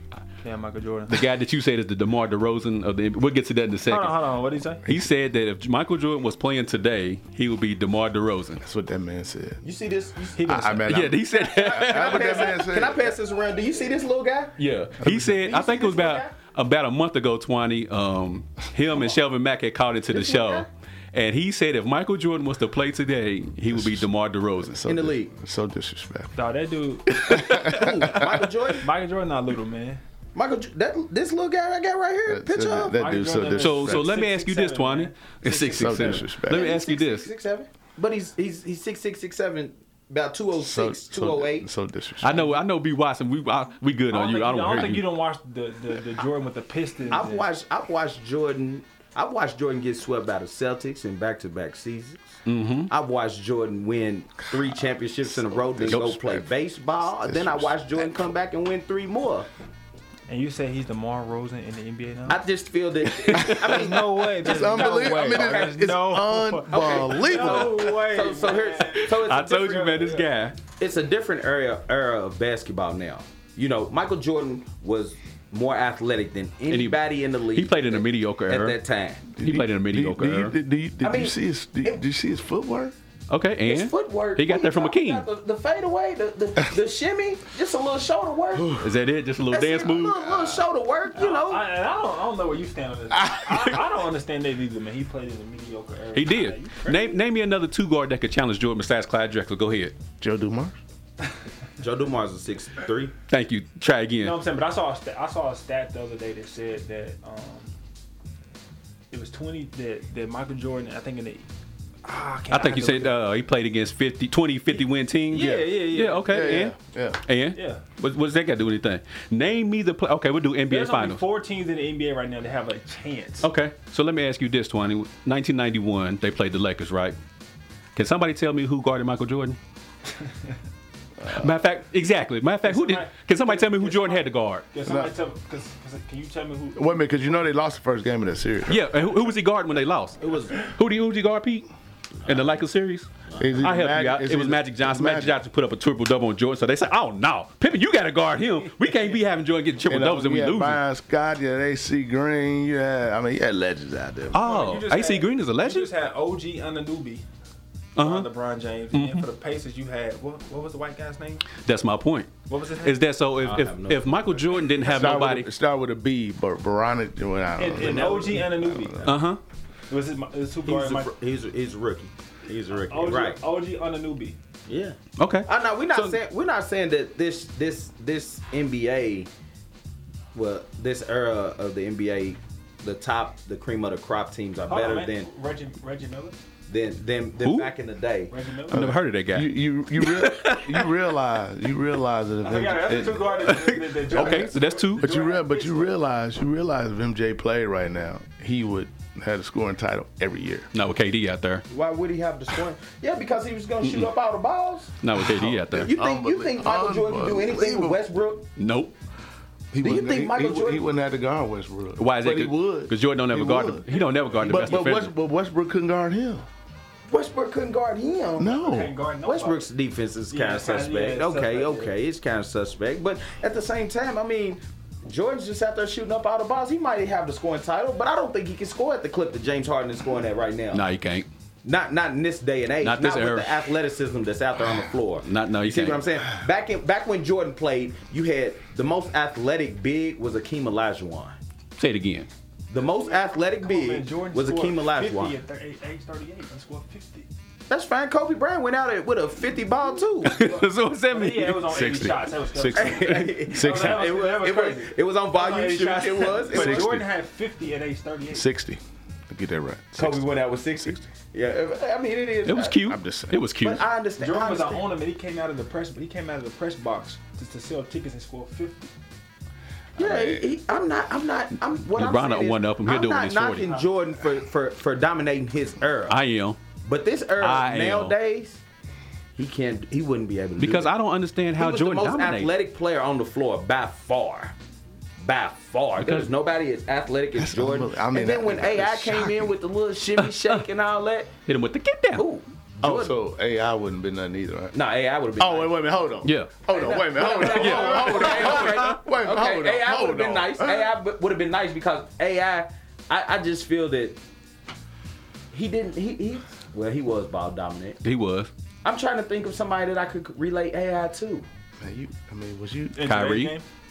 They have Michael Jordan. the guy that you said is the DeMar DeRozan of the. NBA. We'll get to that in a second. Hold on, hold on. What did he say? He said that if Michael Jordan was playing today, he would be DeMar DeRozan. That's what that man said. You see this? You see, I, I mean, Yeah, yeah, he said that. that's what that man said. can I pass this around? Do you see this little guy? Yeah, he said. I think it was about about a month ago. Twenty. Um, him and Shelvin Mack had called into the show, and he said if Michael Jordan was to play today, he would be DeMar DeRozan. so in the dis- league. So disrespectful. Nah, that dude, Ooh, Michael Jordan. Michael Jordan, not little man. Michael, J- that this little guy I got right here. That, picture that, of that dude so Jordan is- So, disrespectful. so let me Six, ask you six, this, seven, Twani. man. It's six So six seven. disrespectful. Let me ask you Six, this. six, seven. But he's he's he's six six six seven, about 206, so, so, 208. so disrespectful. I know, I know. B Watson, we I, we good on you. I don't think, I want to think hurt you you. don't watch the, the, the Jordan with the Pistons. I've and- watched I've watched Jordan. I've watched Jordan get swept by the Celtics in back to back seasons. Mm-hmm. I've watched Jordan win three championships in a row, then go play baseball. Then I watched Jordan come back and win three more. And you say he's DeMar DeRozan in the NBA now? I just feel that. I mean, no way. That's Unbelievable. I No way. mean, it's, There's it's no unbelievable. no way. way. So, so, here, so it's a I told you, different- man. This guy. it's a different era era of basketball now. You know, Michael Jordan was more athletic than anybody in the league. He played in a mediocre at era. that time. He played in a mediocre Did, you- era. did, you- did I mean, you see his? Did, it- did you see his footwork? Okay, His and footwork. he got what that from you talking Akeem. about? The, the fadeaway, the, the, the shimmy, just a little shoulder work. Is that it? Just a little That's dance it, a move. Little, little shoulder work, you know. I, and I don't, I don't know where you stand on this. I, I don't understand that either, man. He played in a mediocre era. He did. Name, name me another two guard that could challenge Jordan besides Clyde Drexler. Go ahead. Joe Dumars. Joe Dumars is six three. Thank you. Try You know what again. I'm saying? But I saw a sta I saw a stat the other day that said that um, it was 20 that, that Michael Jordan. I think in the ah, can't- I think have you to said look uh, he played against 50, 20, 50 win teams. Yeah, yeah, yeah. Yeah, okay. Yeah, and yeah, and Yeah. What, what's that got to do with anything? Name me the play. Okay, we'll do NBA There's only Finals. four teams in the NBA right now that have a chance. Okay, so let me ask you this, Twenty. 1991, they played the Lakers, right? Can somebody tell me who guarded Michael Jordan? Matter of fact, exactly. Matter of fact, who did? Can somebody tell me who Jordan had to guard? Can, somebody tell, cause, 'cause can you tell me who? Wait a minute, because you know they lost the first game of that series. Yeah, and who, who was he guarding when they lost? It was Who do you, who did you guard, Pete? In the Lakers series? Is it I helped Mag- you out. is It was it- Magic Johnson. it's Magic Johnson put up a triple double on Jordan, so they said, "Oh no, Pippen, you got to guard him. We can't be having Jordan getting triple And, uh, doubles and we you had losing." Byron Scott, yeah, AC Green, yeah. I mean, you had legends out there. Oh, You just AC had- Green is a You legend. just had OG Ananubi. Uh-huh. Mm-hmm. Uh-huh. LeBron James, and then for the Pacers, you had what? What was the white guy's name? That's my point. What was his name? Is that so? If if, have no if Michael Jordan didn't have start nobody, With a, start with a B, but Veronica. Well, I And, don't know. and OG Ananubi. uh huh. It was his, it was who he's guarded a, my. fr- he's a, he's a rookie. Oh, He's a rookie. OG, right. OG Ananubi. Yeah. Okay. I know we're not So- saying we're not saying that this this this NBA, well, this era of the NBA, the top the cream of the crop teams are Hold better on, man. than Reggie Reggie Miller. than than, than Who? back in the day. Reggie Miller. I've never heard of that guy. You you you, real, you realize you realize that if I forgot, that's the two MJ, guards that- that- that Jordan- okay, so that's two. but you real but you realize you realize if MJ played right now, he would have a scoring title every year. Not with KD out there. Why would he have the scoring? Yeah, because he was gonna shoot up all the balls. Not with KD out there. You think you think Michael Jordan can do anything Unbelievable. with Westbrook? Nope. He Do you wouldn't- think he- Michael he, Jordan- He wouldn't have to guard Westbrook. Why is but that? He would Because Jordan don't ever He guard. would. The, he don't never guard the But best but, defender. West, but Westbrook couldn't guard him. Westbrook couldn't guard him. Can't No. guard nobody. Westbrook's defense is kind Yeah, of it's kinda- suspect. yeah, it's okay, suspect, okay, it's kind of suspect. But at the same time, I mean, Jordan's just out there shooting up all the balls. He might have the scoring title, but I don't think he can score at the clip that James Harden is scoring at right now. no, you can't. Not not in this day and age. Not Not, this with era. the athleticism that's out there on the floor. Not- no, you see can't. what I'm saying? Back in back when Jordan played, you had the most athletic big was Akeem Olajuwon. Say it again. The most athletic Come on, big man, Jordan was scored Akeem 50 Olajuwon. at thir- age 38. He scored 50. That's fine. Kobe Bryant went out at, with a 50 ball too. so what's that mean? Yeah, it was on 80 shots. That was crazy. 60. Six. That was- It was, that was it, was, crazy. it was on That volume was shoot. on 80 It was. It But was. Jordan had 50 at age 38. 60. Get that right. Kobe went out with 60. Yeah, I mean, it is. It was cute. I'm just saying. It was cute. But I understand. I Jordan was an understand. owner, and he came out of the press, but he came out of the press box to, to sell tickets and score 50. Yeah, he, he, I'm not. I'm not. I'm. What LeBron I'm done saying one is, up him. He'll I'm do it when not he's 40. knocking Jordan for, for for dominating his era. I am. but this era I am. nowadays, he can't. He wouldn't be able to. Because do it. I don't understand He how was Jordan the most dominated. athletic player on the floor by far. By far, Because- there's nobody as athletic as That's Jordan. unbelievable. I mean, and then when that- AI that's came in with the little shimmy shake and all that, Hit him with the get down. ooh, Jordan. Oh, so AI wouldn't been nothing either, right? no, AI would have been. Oh, wait, wait a minute, hold on. Yeah. Hold on, wait a minute, hold on. Hold on, hold on, hold on. Wait a minute, Okay, hold on. AI would have hold been on. nice. AI would have been nice because AI, I, I just feel that he didn't. He, he well, he was ball dominant. He was. I'm trying to think of somebody that I could relate AI to. Man, you, I mean, was you? In today's Kyrie. game,